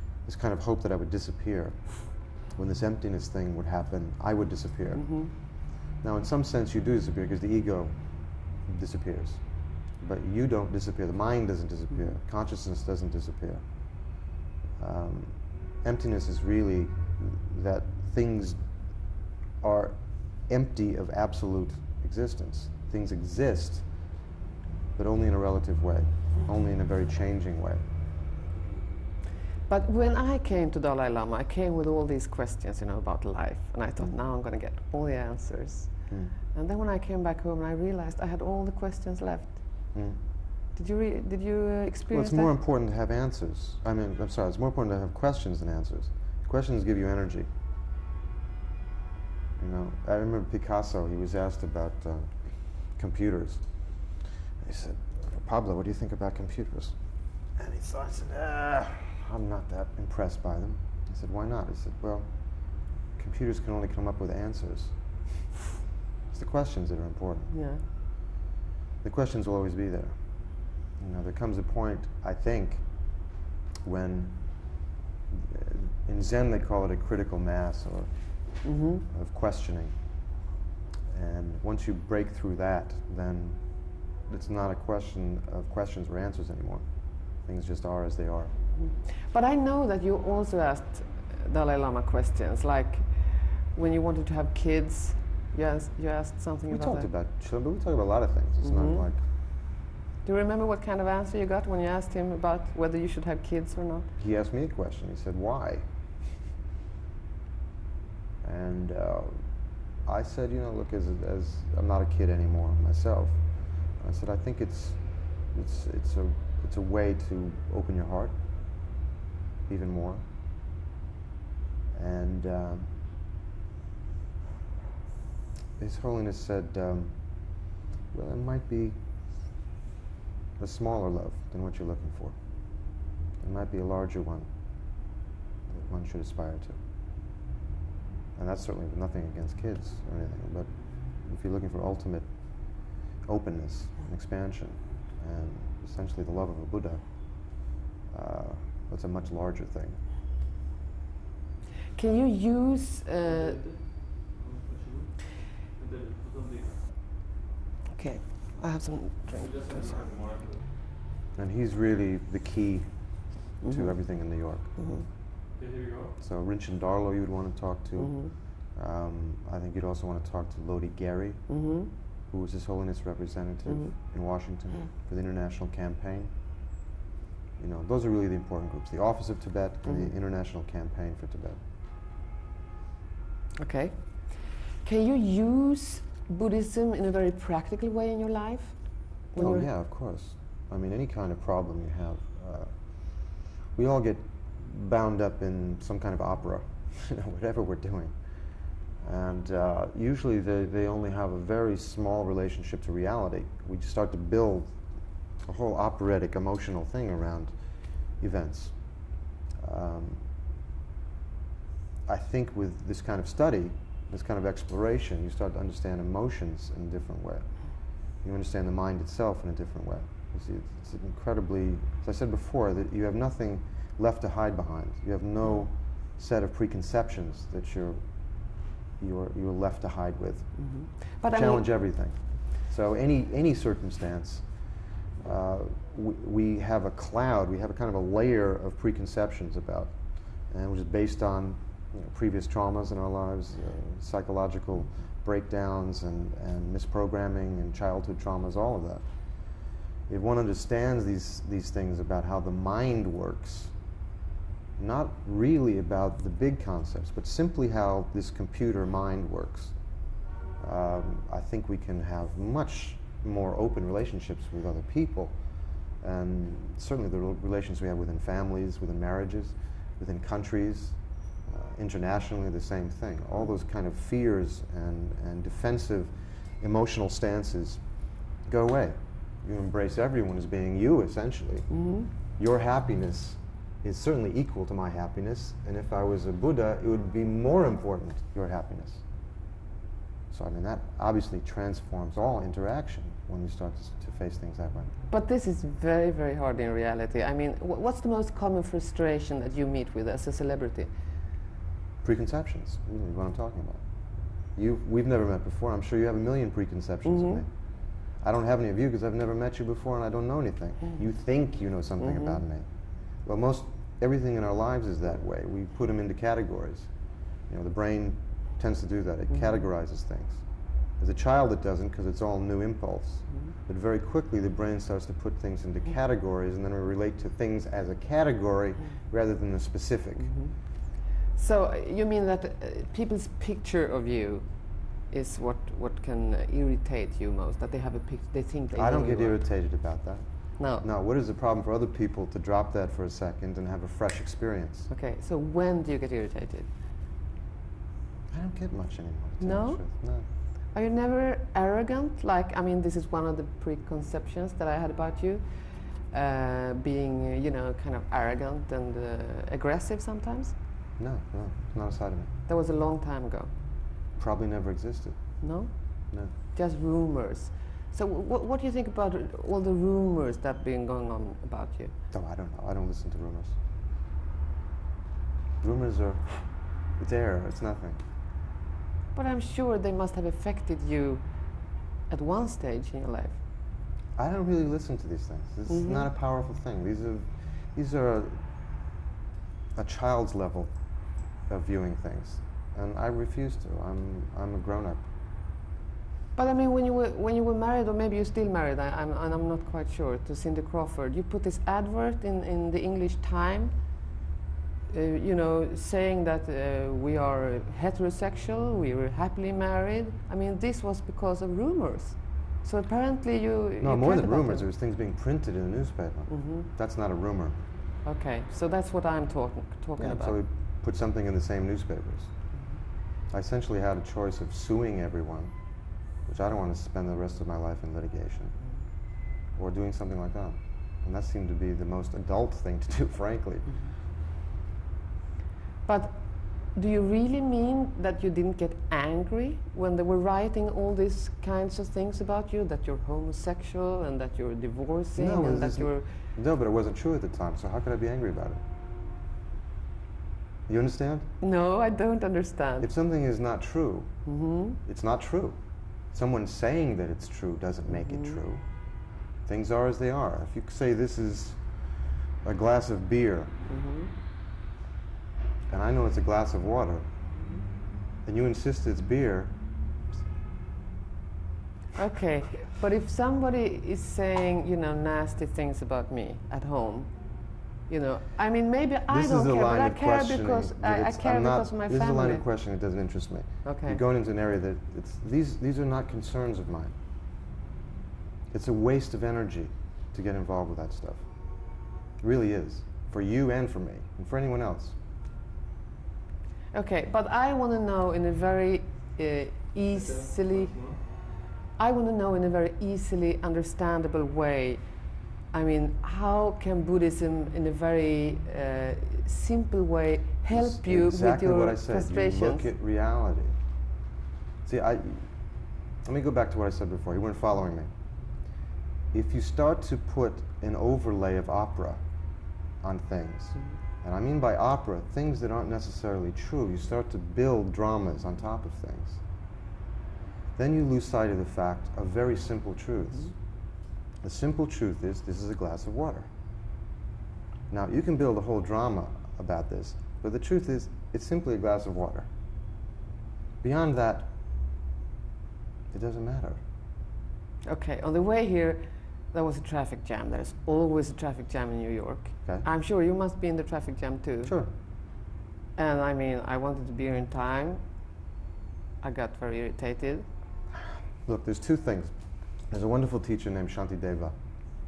this kind of hope that I would disappear. When this emptiness thing would happen, I would disappear. Mhm. Now, in some sense, you do disappear because the ego disappears. But you don't disappear. The mind doesn't disappear. Mhm. Consciousness doesn't disappear. Um, emptiness is really that things are empty of absolute existence. Things exist, but only in a relative way, only in a very changing way. But when I came to Dalai Lama, I came with all these questions, you know, about life, and I thought, Mm. now I'm going to get all the answers. Mm. And then when I came back home, I realized I had all the questions left. Mm. Did you re- did you uh, Well, experience it's more important to have answers. I mean, I'm sorry, it's more important to have questions than answers. Questions give you energy. You know, I remember Picasso, he was asked about uh, computers. He said, Pablo, what do you think about computers? And he thought, he said, ah, I'm not that impressed by them. I said, why not? He said, well, computers can only come up with answers. It's the questions that are important Yeah. the questions will always be there. You know, there comes a point, I think, when uh, in Zen they call it a critical mass or Mm-hmm. of questioning. And once you break through that, then it's not a question of questions or answers anymore. Things just are as they are. But I know that you also asked Dalai Lama questions, like when you wanted to have kids. You asked, you asked something We about talked that. about children, but we talked about a lot of things. It's Mhm. not like Do you remember what kind of answer you got when you asked him about whether you should have kids or not? he asked me a question. He said, "Why?" And uh, I said, "You know, look, as, as I'm not a kid anymore myself, I said I think it's it's it's a it's a way to open your heart even more." And um, His Holiness said, um, "Well, it might be a smaller love than what you're looking for." It might be a larger one that one should aspire to. And that's certainly nothing against kids or anything, but if you're looking for ultimate openness and expansion and essentially the love of a Buddha, uh, that's a much larger thing. Can you use? Uh, okay, I have some drink. And he's really the key Mhm. to everything in New York. Mhm. Okay, here we go. So Rinchen Dharlo you'd want to talk to. Mhm. Um, I think you'd also want to talk to Lodi Gyari, Mhm. who was His Holiness representative Mhm. in Washington Mm. for the international campaign. You know, those are really the important groups: the Office of Tibet and the International Campaign for Tibet. Okay. Can you use Buddhism in a very practical way in your life? Oh yeah, of course. I mean, any kind of problem you have, uh, we all get bound up in some kind of opera, you know, whatever we're doing. And uh, usually they, they only have a very small relationship to reality. We just start to build a whole operatic emotional thing around events. Um, I think with this kind of study, this kind of exploration, you start to understand emotions in a different way. You understand the mind itself in a different way. You see, it's, it's incredibly, as I said before, that you have nothing left to hide behind. You have no set of preconceptions that you're you're you're left to hide with. Mhm. But I Challenge mean, everything. So any any circumstance, uh, we, we have a cloud. We have a kind of a layer of preconceptions about, and which is based on you know, previous traumas in our lives, uh, psychological breakdowns, and and misprogramming, and childhood traumas. All of that. If one understands these these things about how the mind works, not really about the big concepts, but simply how this computer mind works. Um, I think we can have much more open relationships with other people, and certainly the relations we have within families, within marriages, within countries, internationally, the same thing. All those kind of fears and, and defensive emotional stances go away. You embrace everyone as being you, essentially mhm. your happiness is certainly equal to my happiness, and if I was a Buddha, it would be more important, your happiness. So, I mean, that obviously transforms all interaction when you start to, to face things that way. But this is very, very hard in reality. I mean, wh- what's the most common frustration that you meet with as a celebrity? Preconceptions, really, what I'm talking about. You, we've never met before. I'm sure you have a million preconceptions Mhm. of me. I don't have any of you because I've never met you before and I don't know anything. Mhm. You think you know something Mhm. about me. Well, most everything in our lives is that way. We put them into categories. You know, the brain tends to do that. It Mhm. categorizes things. As a child, it doesn't because it's all new impulse. Mhm. But very quickly, the brain starts to put things into categories, and then we relate to things as a category rather than the specific. So uh, you mean that uh, people's picture of you is what what can uh, irritate you most? That they have a picture, they think they I don't get irritated about that. No. No, what is the problem for other people to drop that for a second and have a fresh experience? Okay. So when do you get irritated? I don't get much anymore. to tell you the No? No. Are you never arrogant? Like, I mean, this is one of the preconceptions that I had about you, uh, being, you know, kind of arrogant and uh, aggressive sometimes. No, no, not a side of me. That was a long time ago. Probably never existed. No, No. just rumors. So, wh- what do you think about all the rumors that have been going on about you? No, I don't know. I don't listen to rumors. Rumors are, it's air, it's nothing. But I'm sure they must have affected you at one stage in your life. I don't really listen to these things. This is Mhm. not a powerful thing. These are, these are a, a child's level of viewing things, and I refuse to. I'm, I'm a grown-up. But I mean, when you were when you were married, or maybe you're still married, I, I'm, and I'm not quite sure, to Cindy Crawford, you put this advert in, in the English Time, uh, you know, saying that uh, we are heterosexual, we were happily married. I mean, this was because of rumors. So apparently you. No, you more than rumors. it. There was things being printed in the newspaper. hmm That's not a rumor. Okay, so that's what I'm talking talking Yeah, about. so put something in the same newspapers. I essentially had a choice of suing everyone, which I don't want to spend the rest of my life in litigation, or doing something like that. And that seemed to be the most adult thing to do, frankly. Mm-hmm. But do you really mean that you didn't get angry when they were writing all these kinds of things about you? That you're homosexual and that you're divorcing No, and that you're. No, but it wasn't true at the time, so how could I be angry about it? You understand? No, I don't understand. If something is not true, hmm it's not true. Someone saying that it's true doesn't make it Mhm. true. Things are as they are. If you say this is a glass of beer, hmm and I know it's a glass of water, and you insist it's beer, Okay, but if somebody is saying, you know, nasty things about me at home, You know, I mean, maybe I this don't care, but I care because I, I care I'm not- because of my this family. is a line of questioning that doesn't interest me. Okay. You're going into an area that it's, these, these are not concerns of mine. It's a waste of energy to get involved with that stuff. It really is. For you and for me, and for anyone else. Okay, but I want to know in a very uh, easily. I want to know in a very easily understandable way. I mean, how can Buddhism, in a very uh, simple way, help It's you exactly with your what I said. frustrations? You look at reality. See, I, let me go back to what I said before. You weren't following me. If you start to put an overlay of opera on things, Mm-hmm. and I mean by opera, things that aren't necessarily true, you start to build dramas on top of things, then you lose sight of the fact of very simple truths. Mm-hmm. The simple truth is this is a glass of water. Now, you can build a whole drama about this, but the truth is it's simply a glass of water. Beyond that, it doesn't matter. Okay, on the way here, there was a traffic jam. There's always a traffic jam in New York. Okay. I'm sure you must be in the traffic jam too. Sure. And I mean, I wanted to be here in time. I got very irritated. Look, there's two things. There's a wonderful teacher named Shanti Deva,